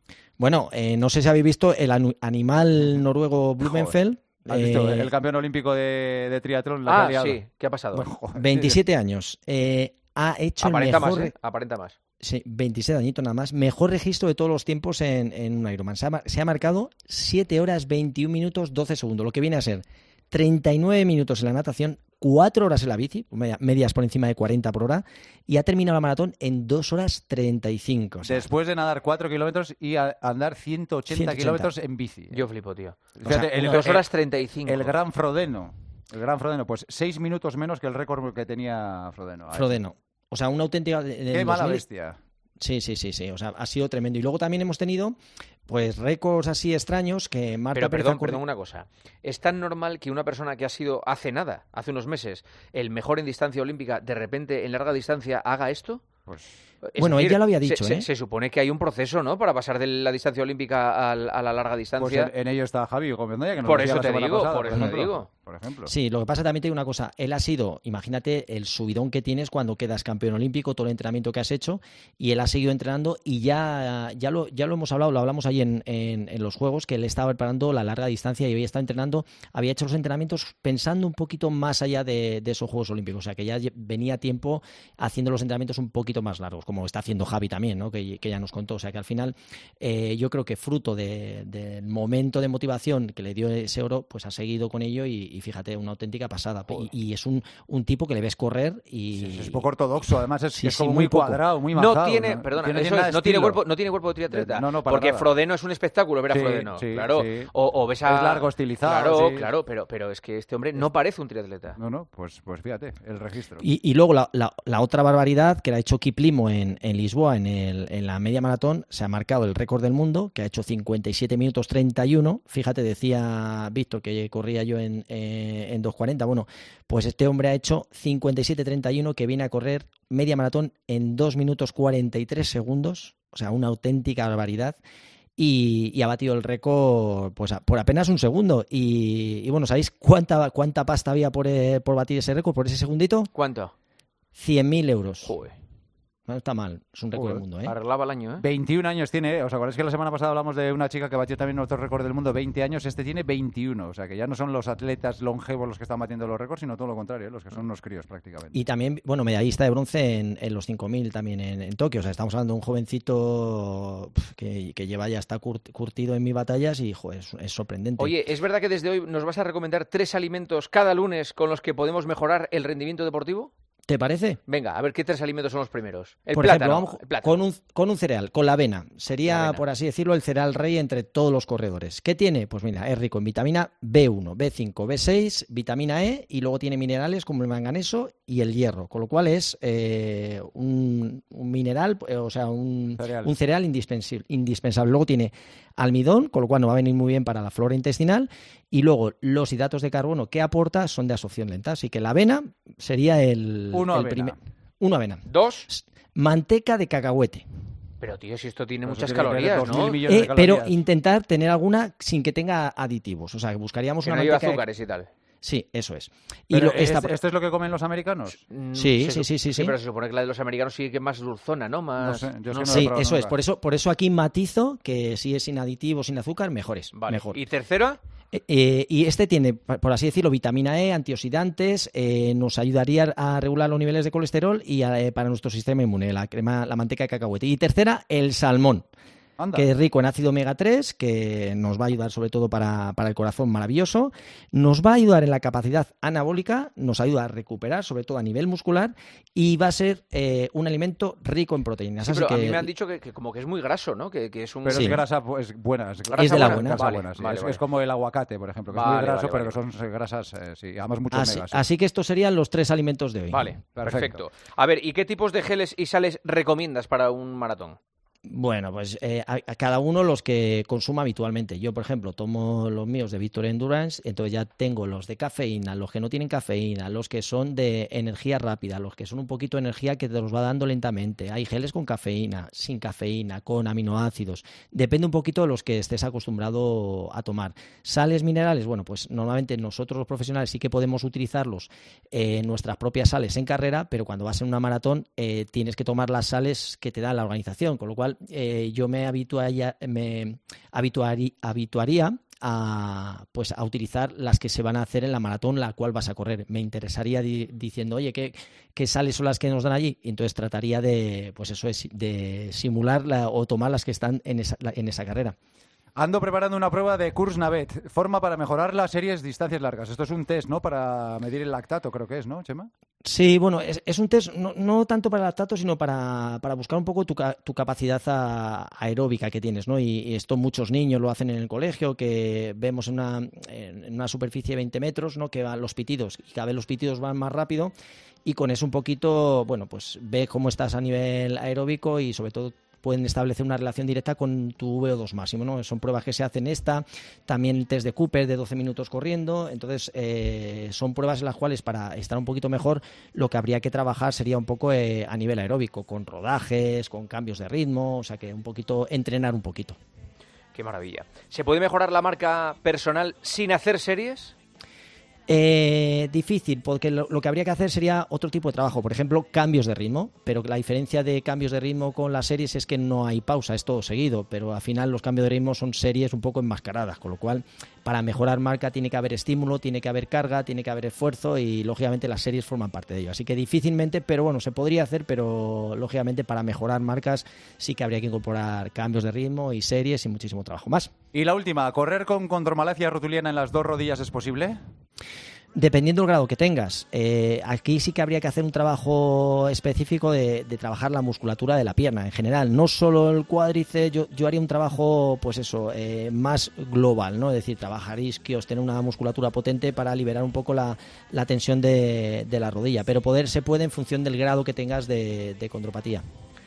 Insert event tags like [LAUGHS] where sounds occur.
Bueno, eh, no sé si habéis visto el anu- animal noruego Blumenfeld. ¿Has visto? eh, El campeón olímpico de, de triatlón la que ha Ah, liado. sí, ¿qué ha pasado? Bueno, [LAUGHS] joder, 27 años. eh, ha hecho el aparenta mejor más, re- ¿eh? aparenta más. sí, 27 añitos nada más. Mejor registro de todos los tiempos en, en un Ironman. Se ha, mar- se ha marcado 7 horas 21 minutos 12 segundos, lo que viene a ser 39 minutos en la natación, 4 horas en la bici, media- medias por encima de 40 por hora, y ha terminado la maratón en 2 horas 35. o sea, Después de nadar 4 kilómetros y a- andar 180, 180. kilómetros en bici. Yo flipo, tío. Fíjate, o sea, el, Dos el- horas 35. el gran Frodeno. El gran Frodeno, pues 6 minutos menos que el récord que tenía Frodeno. Ay, Frodeno. O sea, una auténtica... de- del Qué mala 2000. bestia. Sí, sí, sí, sí. O sea, ha sido tremendo. Y luego también hemos tenido, pues, récords así extraños que Marta Pero Pérez perdón, Alcordi- perdón una cosa. Es tan normal que una persona que ha sido hace nada, hace unos meses, el mejor en distancia olímpica, de repente en larga distancia haga esto. Pues, Es Bueno, él ya lo había se- dicho, se, ¿eh? se supone que hay un proceso, ¿no? Para pasar de la distancia olímpica al- a, la larga pues distancia. en, en ello está Javi Gómez Noya, que nos Por lo decía eso la te semana digo, pasada, por eso te ejemplo. digo. Por ejemplo. Sí, lo que pasa también te digo una cosa. Él ha sido, imagínate el subidón que tienes cuando quedas campeón olímpico, todo el entrenamiento que has hecho, y él ha seguido entrenando y ya, ya, lo, ya lo hemos hablado, lo hablamos ahí en, en- en los Juegos, que él estaba preparando la larga distancia y hoy está entrenando, había hecho los entrenamientos pensando un poquito más allá de, de esos Juegos Olímpicos, o sea que ya lle- venía tiempo haciendo los entrenamientos un poquito más largos, como está haciendo Javi también, ¿no? que, que ya nos contó, o sea que al final eh, yo creo que fruto de- del momento de motivación que le dio ese oro, pues ha seguido con ello y, y fíjate, una auténtica pasada. Y, y es un, un tipo que le ves correr y... Sí, sí, es poco ortodoxo, además es, Sí, es sí, como muy muy, poco. cuadrado, muy no majado, tiene, perdona, eso nada es, de no tiene estilo. cuerpo, no tiene cuerpo de triatleta. No, no, para porque nada. Frodeno es un espectáculo ver a Sí, Frodeno, sí, claro. sí. O, o ves a Es largo, estilizado, Claro, sí. claro, pero, pero es que este hombre no parece un triatleta. No, no, pues, pues fíjate, el registro. Y, y luego la, la- la otra barbaridad que la ha hecho Kiplimo en, en Lisboa, en, el- en la media maratón, se ha marcado el récord del mundo, que ha hecho 57 minutos 31. Fíjate, decía Víctor que corría yo en, eh, en 2.40. Bueno, pues este hombre ha hecho 57.31, que viene a correr media maratón en 2 minutos 43 segundos. O sea, una auténtica barbaridad. Y, y ha batido el récord pues, a- por apenas un segundo. Y, y bueno, ¿sabéis cuánta, cuánta pasta había por, eh, por batir ese récord, por ese segundito? ¿Cuánto? 100.000 euros. Joder, No está mal, es un récord del Joder, mundo, ¿eh? arreglaba el año, ¿eh? 21 años tiene, ¿eh? ¿os acordáis que la semana pasada hablamos de una chica que batió también otro récord del mundo? 20 años, este tiene 21, o sea que ya no son los atletas longevos los que están batiendo los récords, sino todo lo contrario, ¿eh? los que son unos críos prácticamente. Y también, bueno, medallista de bronce en, en los 5.000 también en, en Tokio. O sea, estamos hablando de un jovencito pf, que, que lleva ya, está curt- curtido en mis batallas y, joder, es, es sorprendente. Oye, ¿es verdad que desde hoy nos vas a recomendar tres alimentos cada lunes con los que podemos mejorar el rendimiento deportivo? ¿Te parece? Venga, a ver qué tres alimentos son los primeros. El por plátano. ejemplo, vamos el plátano. con un, con un cereal, con la avena. Sería, La avena. por así decirlo, el cereal rey entre todos los corredores. ¿Qué tiene? Pues mira, es rico en vitamina B1, B5, B6, vitamina E y luego tiene minerales como el manganeso y el hierro, con lo cual es eh, un, un mineral, eh, o sea, un Cereal. un cereal indispensable, indispensable. Luego tiene almidón, con lo cual no va a venir muy bien para la flora intestinal. Y luego los hidratos de carbono que aporta son de absorción lenta. Así que la avena sería el, Uno el avena. primer- Uno avena. Dos. Manteca de cacahuete. Pero tío, si esto tiene Pues muchas tiene que tener calorías, 2.000 ¿no? millones de Eh, pero calorías. intentar tener alguna sin que tenga aditivos. O sea, que buscaríamos Que una no lleva manteca de- azúcares y tal. Sí, eso es. Y Pero lo- ¿es- esta- ¿Esto es lo que comen los americanos? Mm, Sí, se sí, su- sí, sí, sí. pero se supone que la de los americanos sí que es más dulzona, ¿no? Más... No sé, yo es que no lo he Sí, probado eso es. nunca. Por eso, por eso aquí matizo que si es sin aditivos, sin azúcar, mejores. Vale. Mejor. ¿Y tercera? Eh, eh, y este tiene, pa- por así decirlo, vitamina E, antioxidantes, eh, nos ayudaría a regular los niveles de colesterol y a- eh, para nuestro sistema inmune, la crema, la manteca de cacahuete. Y tercera, el salmón, Anda. que es rico en ácido omega 3, que nos va a ayudar sobre todo para, para el corazón, maravilloso. Nos va a ayudar en la capacidad anabólica, nos ayuda a recuperar, sobre todo a nivel muscular, y va a ser eh, un alimento rico en proteínas. Sí, Así pero a que- mí me han dicho que, que como que es muy graso, ¿no? Que, que es un... Pero Sí. es grasa bu- es buena. Es, Grasa Es de la buena. grasa Vale, buena, sí. vale, es, vale. es como el aguacate, por ejemplo, que es Vale, muy graso, vale, pero vale. que son grasas, eh, sí, además muchos así, megas. así que estos serían los tres alimentos de hoy. Vale, perfecto. Perfecto. A ver, ¿y qué tipos de geles y sales recomiendas para un maratón? Bueno, pues eh, a, a cada uno los que consuma habitualmente. Yo, por ejemplo, tomo los míos de Victor Endurance, entonces ya tengo los de cafeína, los que no tienen cafeína, los que son de energía rápida, los que son un poquito de energía que te los va dando lentamente. Hay geles con cafeína, sin cafeína, con aminoácidos. Depende un poquito de los que estés acostumbrado a tomar. Sales minerales, bueno, pues normalmente nosotros los profesionales sí que podemos utilizarlos eh, en nuestras propias sales en carrera, pero cuando vas en una maratón eh, tienes que tomar las sales que te da la organización, con lo cual eh, yo me, habituaría, me habituaría, habituaría a, pues, a utilizar las que se van a hacer en la maratón, la cual vas a correr. Me interesaría di- diciendo, oye, ¿qué, ¿qué sales son las que nos dan allí? Y entonces trataría de, pues eso es, de simular la- o tomar las que están en esa, la- en esa carrera. Ando preparando una prueba de Kurs Navet, forma para mejorar las series distancias largas. Esto es un test, ¿no? Para medir el lactato, creo que es, ¿no, Chema? Sí, bueno, es, es un test no, no tanto para lactato, sino para, para buscar un poco tu, ca- tu capacidad a- aeróbica que tienes, ¿no? Y, y esto muchos niños lo hacen en el colegio, que vemos en una, en una superficie de 20 metros, ¿no? Que van los pitidos, y cada vez los pitidos van más rápido, y con eso un poquito, bueno, pues ves cómo estás a nivel aeróbico y sobre todo pueden establecer una relación directa con tu VO2 máximo, ¿no? Son pruebas que se hacen esta, también el test de Cooper de 12 minutos corriendo, entonces eh, son pruebas en las cuales para estar un poquito mejor lo que habría que trabajar sería un poco eh, a nivel aeróbico, con rodajes, con cambios de ritmo, o sea que un poquito entrenar un poquito. Qué maravilla. ¿Se puede mejorar la marca personal sin hacer series? Eh, difícil, porque lo, lo que habría que hacer sería otro tipo de trabajo, por ejemplo, cambios de ritmo, pero la diferencia de cambios de ritmo con las series es que no hay pausa, es todo seguido, pero al final los cambios de ritmo son series un poco enmascaradas, con lo cual para mejorar marca tiene que haber estímulo, tiene que haber carga, tiene que haber esfuerzo y lógicamente las series forman parte de ello. Así que difícilmente, pero bueno, se podría hacer, pero lógicamente para mejorar marcas sí que habría que incorporar cambios de ritmo y series y muchísimo trabajo más. Y la última, ¿correr con condromalacia rotuliana en las dos rodillas es posible? Dependiendo del grado que tengas. Eh, aquí sí que habría que hacer un trabajo específico de, de trabajar la musculatura de la pierna en general, no solo el cuádriceps. Yo, yo haría un trabajo, pues eso, eh, más global, ¿no? Es decir, trabajar isquios, tener una musculatura potente para liberar un poco la, la tensión de, de la rodilla. Pero poder se puede en función del grado que tengas de, de condropatía.